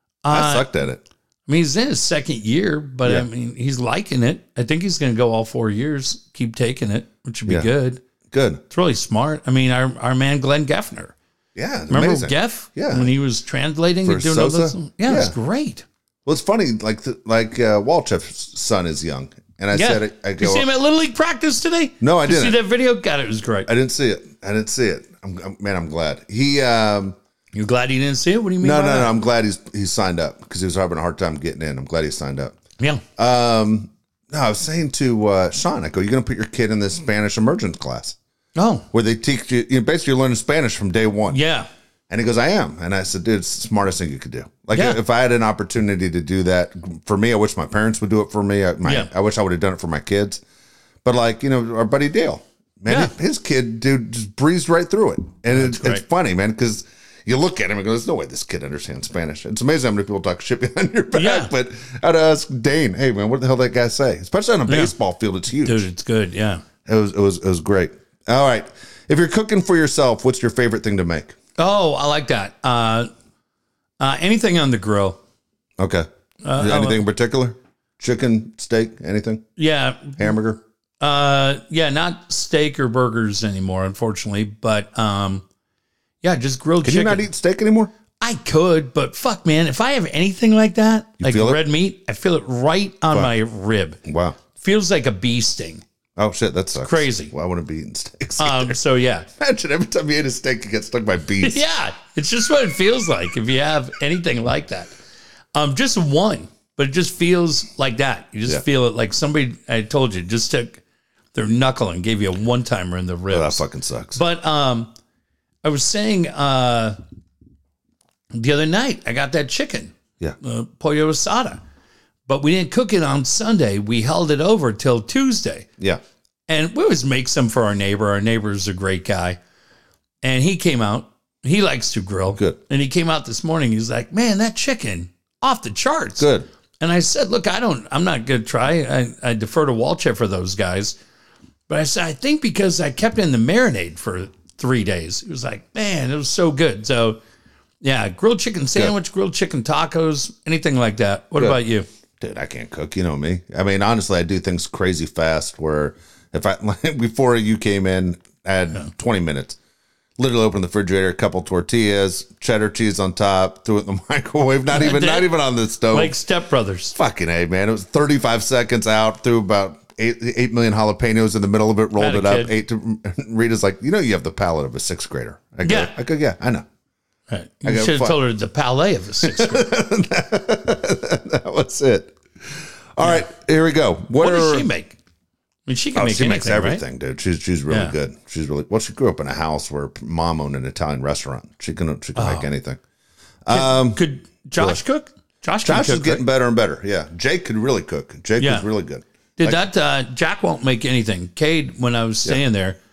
I sucked at it. I mean, he's in his second year, but Yeah. I mean, he's liking it. I think he's going to go all four years, keep taking it, which would be Yeah. good. Good. It's really smart. I mean, our, our man Glenn Geffner. Yeah. it's Remember amazing. Geff? Yeah. When he was translating For and doing all this? Sosa? Yeah, it's Yeah. great. Well, it's funny. Like the, like uh, Walchef's son is young, and I Yeah. said I, I you go. see him at Little League practice today? No, I You didn't. see that video? God, it was great. I didn't see it. I didn't see it. I'm, I'm- man, I'm glad he. Um, You're glad you didn't see it? What do you mean? no, by no, that? no. I'm glad he's he's signed up because he was having a hard time getting in. I'm glad he signed up. Yeah. Uh, No, I was saying to uh, Sean, I go, you're going to put your kid in this Spanish immersion class oh, where they teach you, you know, basically you're learning Spanish from day one. yeah. And he goes, I am. And I said, dude, it's the smartest thing you could do. Like, Yeah. if I had an opportunity to do that for me, I wish my parents would do it for me. I, my, Yeah. I wish I would have done it for my kids. But, like, you know, our buddy Dale, man, Yeah. his kid, dude, just breezed right through it. And it, it's great. funny, man, because You look at him and go, "There's no way this kid understands Spanish." It's amazing how many people talk shit behind your back, Yeah. but how to ask Dane, "Hey man, what the hell did that guy say?" Especially on a baseball field, it's huge. Dude, it's good. Yeah. It was it was it was great. All right, if you're cooking for yourself, what's your favorite thing to make? Oh, I like that. Uh, uh, anything on the grill. Uh, Okay, anything in particular? Chicken, steak, anything? Yeah. Hamburger? Uh, yeah. Not steak or burgers anymore, unfortunately. But um, yeah, just grilled Can chicken. you not eat steak anymore? I could, but fuck, man. If I have anything like that, like feel it? red meat, I feel it right on my rib. Wow. Feels like a bee sting. Oh shit, that sucks. crazy. Why wouldn't be eating steaks? Um, so yeah. Imagine every time you ate a steak, you get stuck by bees. Yeah, it's just what it feels like if you have anything like that. Um, just one, but it just feels like that. You just Yeah. feel it like somebody I told you just took their knuckle and gave you a one timer in the ribs. Oh, That fucking sucks. But um, I was saying uh, the other night I got that chicken yeah. uh, pollo asada, but we didn't cook it on Sunday. We held it over till Tuesday Yeah. and we always make some for our neighbor. Our neighbor's a great guy, and he came out. He likes to grill. Good. And he came out this morning. He's like, "Man, that chicken off the charts." Good. And I said, "Look, I don't. I'm not going to try. I, I defer to Walchef for those guys." But I said, "I think because I kept it in the marinade for three days, it was like, man, it was so good." So, yeah, grilled chicken sandwich, grilled chicken tacos, anything like that. What about you? Dude, I can't cook. You know me. I mean, honestly, I do things crazy fast where if I, like, before you came in, I had 20 minutes. Literally opened the refrigerator, a couple tortillas, cheddar cheese on top, threw it in the microwave. Not even, not even on the stove. Like stepbrothers. Fucking a man, it was 35 seconds out. Threw about eight eight million jalapenos in the middle of it. Rolled Atta it up. kid. Ate. To, Rita's like, you know, you have the palate of a sixth grader. I go, Yeah. I go, yeah, I know. Right. I You got should have fucked. told her the palais of the sixth grade. That was it. All right, here we go. What, What are does she make? I mean, she can Oh, make she anything, makes everything, dude. She's she's really Yeah. good. She's really well. She grew up in a house where mom owned an Italian restaurant. She can she can Oh. make anything. Right? Could Josh cook? Josh, can Josh cook. is getting right? better and better. Yeah, Jake could really cook. Jake Yeah. is really good. Dude, that uh, Jack won't make anything. Cade, when I was staying there,